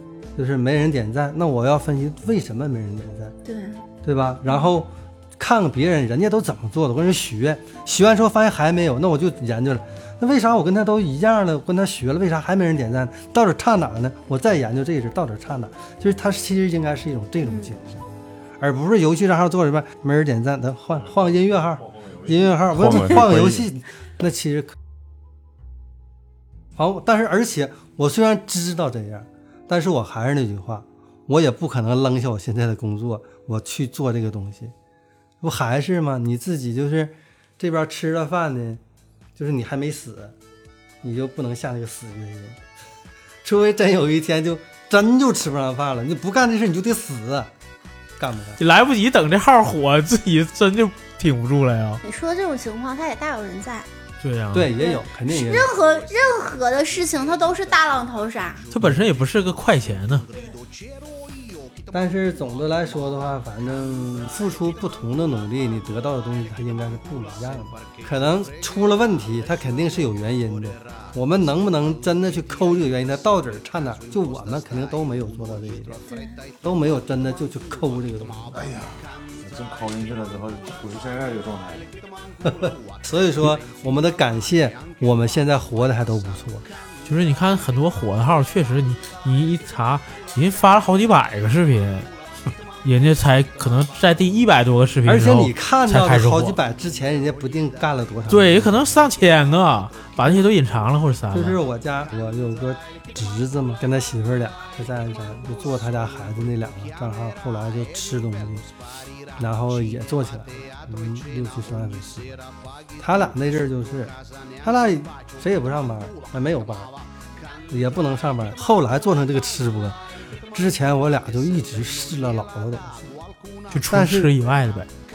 就是没人点赞，那我要分析为什么没人点赞。对，对吧？然后看看别人人家都怎么做的，我跟人学，学完之后发现还没有，那我就研究了，那为啥我跟他都一样了，我跟他学了，为啥还没人点赞？到底差哪儿呢？我再研究这一事，到底差哪儿？就是他其实应该是一种这种精神，而不是游戏账号做什么没人点赞，咱换换个音乐号，音乐号，不换是个换个回游忆戏，那其实可。好，但是而且我虽然知道这样，但是我还是那句话，我也不可能扔下我现在的工作，我去做这个东西，不还是吗？你自己就是这边吃了饭呢，就是你还没死，你就不能下那个死决心，除非真有一天就真就吃不上饭了，你不干这事你就得死，啊干不干？你来不及等这号火，自己真就挺不住了呀。你说这种情况，他也大有人在。对呀、，对，也有，肯定也有任。何任何的事情，它都是大浪淘沙。它本身也不是个快钱呢。但是总的来说的话，反正付出不同的努力，你得到的东西它应该是不一样的。可能出了问题，它肯定是有原因的。我们能不能真的去抠这个原因，它到底儿差哪儿？就我们肯定都没有做哎到这一点，都没有真的就去抠这个东西。真抠进去了之后，不是现在这个状态了。所以说，我们的感谢，我们现在活的还都不错。就是你看很多火的号，确实你你一查，人家发了好几百个视频，人家才可能在第一百多个视频而之且后，你看到才开的始火好几百之前，人家不定干了多少。对，也可能上千个，把那些都隐藏了或者删就是了。我家我有个侄子嘛，跟他媳妇儿俩在家里山，就做他家孩子那两个账号，后来就吃东西，然后也做起来了，嗯，六七十万粉丝。他俩那阵儿就是，他俩谁也不上班，也没有班，也不能上班。后来做成这个吃播，之前我俩就一直试了老多东西，就除但是吃以外的呗，